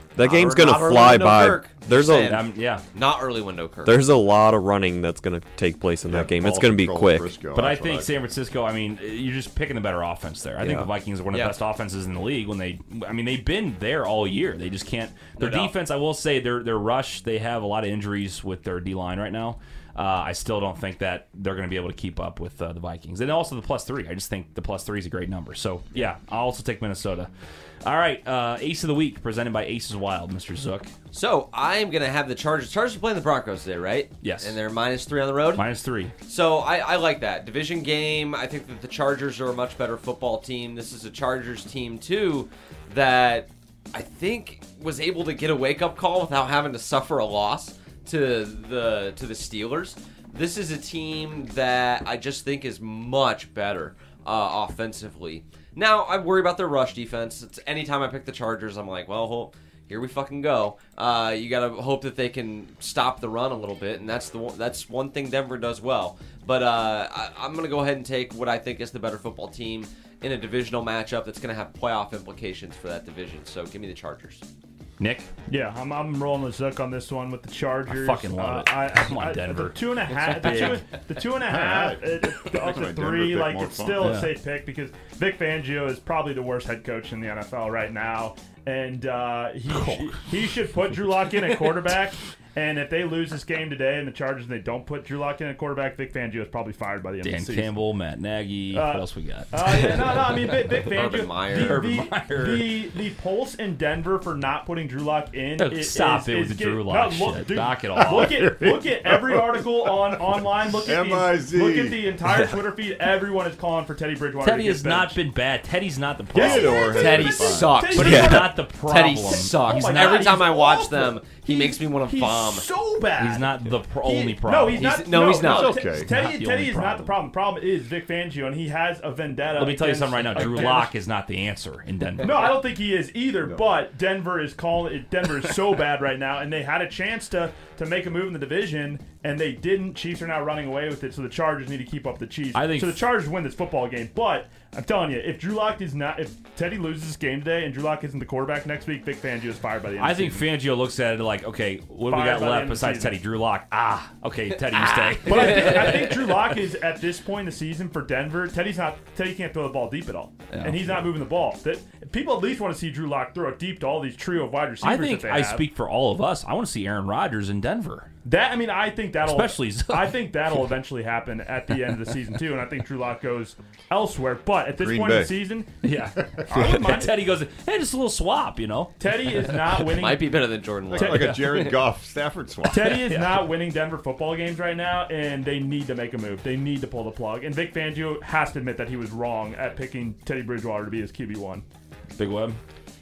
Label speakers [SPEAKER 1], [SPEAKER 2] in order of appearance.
[SPEAKER 1] That game's gonna
[SPEAKER 2] Robert- Robert
[SPEAKER 1] fly
[SPEAKER 2] Wiener
[SPEAKER 1] by.
[SPEAKER 2] Kirk.
[SPEAKER 1] There's
[SPEAKER 2] Saying,
[SPEAKER 1] a
[SPEAKER 2] I'm-
[SPEAKER 3] Um, yeah.
[SPEAKER 2] Not early window curve.
[SPEAKER 1] there's a lot of running that's gonna take place in that game. It's
[SPEAKER 4] Ball
[SPEAKER 1] gonna be
[SPEAKER 4] control,
[SPEAKER 1] quick.
[SPEAKER 4] Briscoe,
[SPEAKER 3] But I
[SPEAKER 4] Oh, that's what
[SPEAKER 3] think San Francisco. I mean, you're just picking the better offense there. I think
[SPEAKER 1] Yeah.
[SPEAKER 3] the Vikings are one of
[SPEAKER 2] Yeah.
[SPEAKER 3] the best offenses in the league. When they, I mean, they've been there all year. They just can't. Their
[SPEAKER 2] No doubt.
[SPEAKER 3] defense, I will say, their their rush. They have a lot of injuries with their D line right now. Uh, I still don't think that they're going to be able to keep up with uh, the Vikings, and also the plus three. I just think the plus three is a great number. So yeah, I'll also take Minnesota. All right, uh, Ace of the Week presented by Aces Wild, Mr. Zook,
[SPEAKER 2] So I'm gonna have the Chargers. Chargers are playing the Broncos today, right?
[SPEAKER 3] Yes.
[SPEAKER 2] And they're minus three on the road.
[SPEAKER 3] minus three.
[SPEAKER 2] So I, I like that division game. I think that the Chargers are a much better football team. This is a Chargers team too that I think was able to get a wake up call without having to suffer a loss to the to the Steelers. This is a team that I just think is much better uh, offensively. Now I worry about their rush defense. It's anytime I pick the Chargers, I'm like, well, ho- here we fucking go. Uh, you gotta hope that they can stop the run a little bit, and that's the one, that's one thing Denver does well. But uh, I, I'm gonna go ahead and take what I think is the better football team in a divisional matchup that's gonna have playoff implications for that division. So give me the Chargers.
[SPEAKER 3] Nick,
[SPEAKER 5] Yeah, I'm, I'm rolling the Zook on this one with the Chargers. Uh,
[SPEAKER 3] I fucking love it. Come on, Denver.
[SPEAKER 5] The two and a half. The two, the two and a half.
[SPEAKER 4] All right.
[SPEAKER 5] uh, the- up
[SPEAKER 4] my
[SPEAKER 5] to
[SPEAKER 4] Denver
[SPEAKER 5] three.
[SPEAKER 4] pick
[SPEAKER 5] Like
[SPEAKER 4] more
[SPEAKER 5] it's
[SPEAKER 4] fun.
[SPEAKER 5] still
[SPEAKER 3] Yeah.
[SPEAKER 5] a safe pick because Vic Fangio is probably the worst head coach in the NFL right now, and uh, he he should put Drew Lock in at quarterback. And if they lose this game today and the Chargers and they don't put Drew Lock in at quarterback, Vic Fangio is probably fired by the end
[SPEAKER 3] Dan
[SPEAKER 5] of the season.
[SPEAKER 3] Campbell, Matt Nagy. what
[SPEAKER 5] Uh,
[SPEAKER 3] else we got?
[SPEAKER 5] Uh, yeah, no, no. I mean, Vic, Vic Fangio.
[SPEAKER 2] Urban Meyer.
[SPEAKER 5] The,
[SPEAKER 3] Urban
[SPEAKER 5] the,
[SPEAKER 3] Meyer.
[SPEAKER 5] The, the pulse in Denver for not putting Drew Lock in.
[SPEAKER 3] Oh,
[SPEAKER 5] i-
[SPEAKER 3] stop
[SPEAKER 5] is-
[SPEAKER 3] it with
[SPEAKER 5] is
[SPEAKER 3] the Drew
[SPEAKER 5] getting-
[SPEAKER 3] Lock
[SPEAKER 5] no, look,
[SPEAKER 3] shit.
[SPEAKER 5] dude,
[SPEAKER 3] Knock it off.
[SPEAKER 5] Look at look at every article on online. Look at
[SPEAKER 4] M.I.Z..
[SPEAKER 5] the look at the entire Twitter feed. Everyone is calling for Teddy Bridgewater. to
[SPEAKER 3] Teddy
[SPEAKER 5] get
[SPEAKER 3] has not
[SPEAKER 5] benched.
[SPEAKER 3] been bad. Teddy's not the
[SPEAKER 4] Yes,
[SPEAKER 3] problem.
[SPEAKER 4] he is.
[SPEAKER 2] Teddy
[SPEAKER 4] He's been fine.
[SPEAKER 2] sucks.
[SPEAKER 3] But
[SPEAKER 5] Teddy
[SPEAKER 3] he's
[SPEAKER 5] sucks.
[SPEAKER 3] not the problem.
[SPEAKER 2] Teddy sucks.
[SPEAKER 5] Oh my
[SPEAKER 2] Every
[SPEAKER 5] God,
[SPEAKER 2] time
[SPEAKER 5] he's
[SPEAKER 2] I watch
[SPEAKER 5] awful.
[SPEAKER 2] them, he makes me want to
[SPEAKER 5] He's
[SPEAKER 2] bomb.
[SPEAKER 5] so bad.
[SPEAKER 3] He's not the pro-
[SPEAKER 5] He-
[SPEAKER 3] only problem.
[SPEAKER 5] No, he's
[SPEAKER 2] He's-
[SPEAKER 5] not.
[SPEAKER 2] no, he's not.
[SPEAKER 5] Te-
[SPEAKER 4] Okay.
[SPEAKER 3] Not
[SPEAKER 5] Teddy,
[SPEAKER 3] the only
[SPEAKER 5] Teddy is not the
[SPEAKER 3] problem.
[SPEAKER 5] problem. The problem is Vic Fangio, and he has a vendetta.
[SPEAKER 3] Let me tell you something right now.
[SPEAKER 5] against-
[SPEAKER 3] Drew
[SPEAKER 5] against-
[SPEAKER 3] Lock is not the answer in Denver.
[SPEAKER 5] No, I don't think he is either. But Denver is calling. Denver is so bad right now, and they had a chance to to make a move in the division, and they didn't. Chiefs are now running away with it, so the Chargers need to keep up the Chiefs.
[SPEAKER 3] I think-
[SPEAKER 5] so. The Chargers win this football game, but I'm telling you, if Drew Lock is not, if Teddy loses this game today, and Drew Lock isn't the quarterback next week, Vic Fangio is fired by the end.
[SPEAKER 3] I
[SPEAKER 5] of the
[SPEAKER 3] think Fangio looks at it like, okay, what do we
[SPEAKER 5] Fired
[SPEAKER 3] got
[SPEAKER 5] by the end
[SPEAKER 3] left
[SPEAKER 5] of the
[SPEAKER 3] besides
[SPEAKER 5] season.
[SPEAKER 3] Teddy? Drew Lock. Ah, okay, Teddy, you stay.
[SPEAKER 5] But I think, I think Drew Lock is at this point in the season for Denver. Teddy's not. Teddy can't throw the ball deep at all, and he's not moving the ball. That people at least want to see Drew Lock throw it deep to all these trio of wide
[SPEAKER 3] I
[SPEAKER 5] receivers.
[SPEAKER 3] think
[SPEAKER 5] that they
[SPEAKER 3] I
[SPEAKER 5] have.
[SPEAKER 3] speak for all of us. I want to see Aaron Rodgers in Denver.
[SPEAKER 5] that. I mean, I think that'll
[SPEAKER 3] Especially Zook.
[SPEAKER 5] I think that'll eventually happen at the end of the season too, and I think Drew Lock goes elsewhere. But at this
[SPEAKER 4] Green
[SPEAKER 5] point in
[SPEAKER 4] Bay.
[SPEAKER 5] the season,
[SPEAKER 3] Yeah.
[SPEAKER 5] I wouldn't mind it.
[SPEAKER 3] Teddy goes, hey, just a little swap, you know?
[SPEAKER 5] Teddy is not winning.
[SPEAKER 2] Might be better than Jordan Love.
[SPEAKER 4] Like a Jared Goff Stafford swap.
[SPEAKER 5] Teddy is not winning Denver football games right now, and they need to make a move. They need to pull the plug. And Vic Fangio has to admit that he was wrong at picking Teddy Bridgewater to be his QB one.
[SPEAKER 3] Big Web.